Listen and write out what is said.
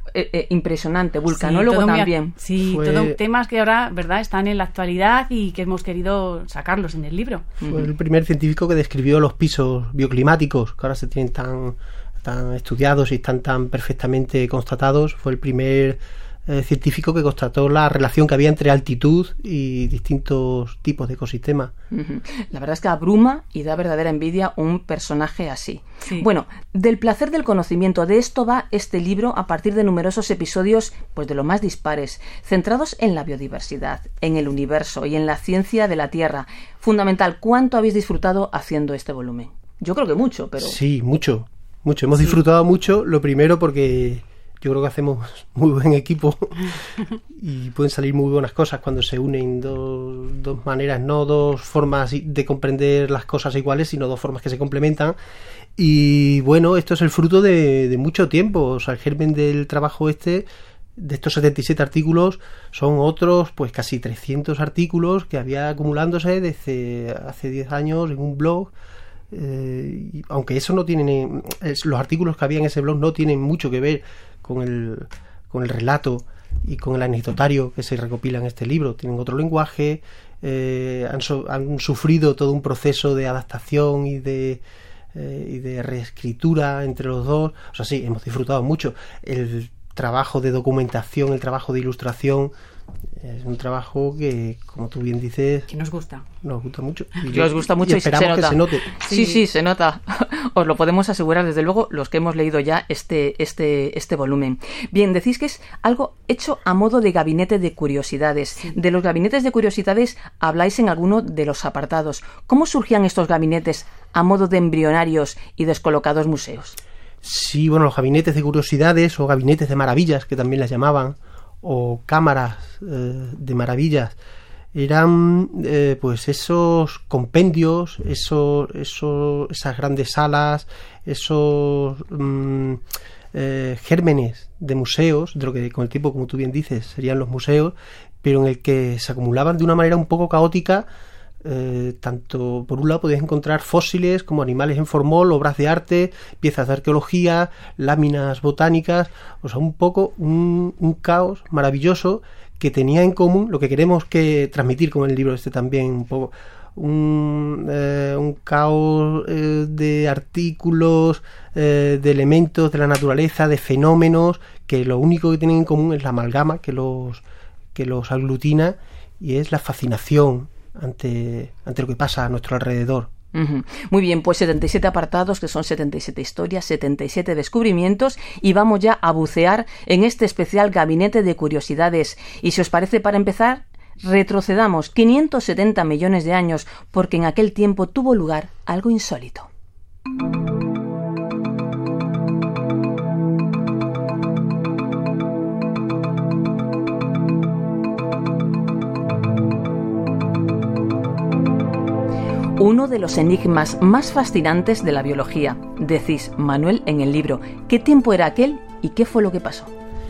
Eh, eh, impresionante, vulcanólogo también. sí, todos temas que ahora, ¿verdad?, están en la actualidad y que hemos querido sacarlos en el libro. Fue el primer científico que describió los pisos bioclimáticos, que ahora se tienen tan, tan estudiados y están tan perfectamente constatados. Fue el primer eh, científico que constató la relación que había entre altitud y distintos tipos de ecosistemas. La verdad es que abruma y da verdadera envidia un personaje así. Bueno, del placer del conocimiento, de esto va este libro a partir de numerosos episodios, pues de lo más dispares, centrados en la biodiversidad, en el universo y en la ciencia de la Tierra. Fundamental, ¿cuánto habéis disfrutado haciendo este volumen? Yo creo que mucho, pero... Sí, mucho, mucho. Hemos disfrutado mucho, lo primero porque yo creo que hacemos muy buen equipo y pueden salir muy buenas cosas cuando se unen dos, dos maneras, no dos formas de comprender las cosas iguales, sino dos formas que se complementan. Y bueno, esto es el fruto de, mucho tiempo. O sea, el germen del trabajo este, de estos 77 artículos, son otros, pues casi 300 artículos que había acumulándose desde hace 10 años en un blog. Eh, aunque eso no tiene, los artículos que había en ese blog no tienen mucho que ver con el, con el relato y con el anecdotario que se recopila en este libro. Tienen otro lenguaje, eh, han, han, sufrido todo un proceso de adaptación y de, eh, y de reescritura entre los dos. O sea, sí, hemos disfrutado mucho. El trabajo de documentación, el trabajo de ilustración, es un trabajo que, como tú bien dices, que nos gusta. Nos gusta mucho. Y nos gusta mucho y, se nota. Que se note. Sí, sí, se nota. Os lo podemos asegurar, desde luego, los que hemos leído ya este, este, este volumen. Bien, decís que es algo hecho a modo de gabinete de curiosidades. De los gabinetes de curiosidades habláis en alguno de los apartados. ¿Cómo surgían estos gabinetes a modo de embrionarios y descolocados museos? Sí, bueno, los gabinetes de curiosidades o gabinetes de maravillas, que también las llamaban, o cámaras eh, de maravillas eran eh, pues esos compendios, esos, esos, esas grandes salas, esos mm, eh, gérmenes de museos, de lo que con el tiempo, como tú bien dices, serían los museos, pero en el que se acumulaban de una manera un poco caótica eh, tanto por un lado podéis encontrar fósiles como animales en formol, obras de arte, piezas de arqueología, láminas botánicas, o sea, un poco un, caos maravilloso que tenía en común lo que queremos que transmitir con el libro este también un poco. Un, eh, caos eh, de artículos, de elementos de la naturaleza, de fenómenos, que lo único que tienen en común es la amalgama que los, que los aglutina y es la fascinación ante, ante lo que pasa a nuestro alrededor. Muy bien, pues 77 apartados, que son 77 historias, 77 descubrimientos, y vamos ya a bucear en este especial gabinete de curiosidades. Y si os parece, para empezar, retrocedamos 570 millones de años, porque en aquel tiempo tuvo lugar algo insólito. Uno de los enigmas más fascinantes de la biología. Decís, Manuel, en el libro, ¿qué tiempo era aquel y qué fue lo que pasó?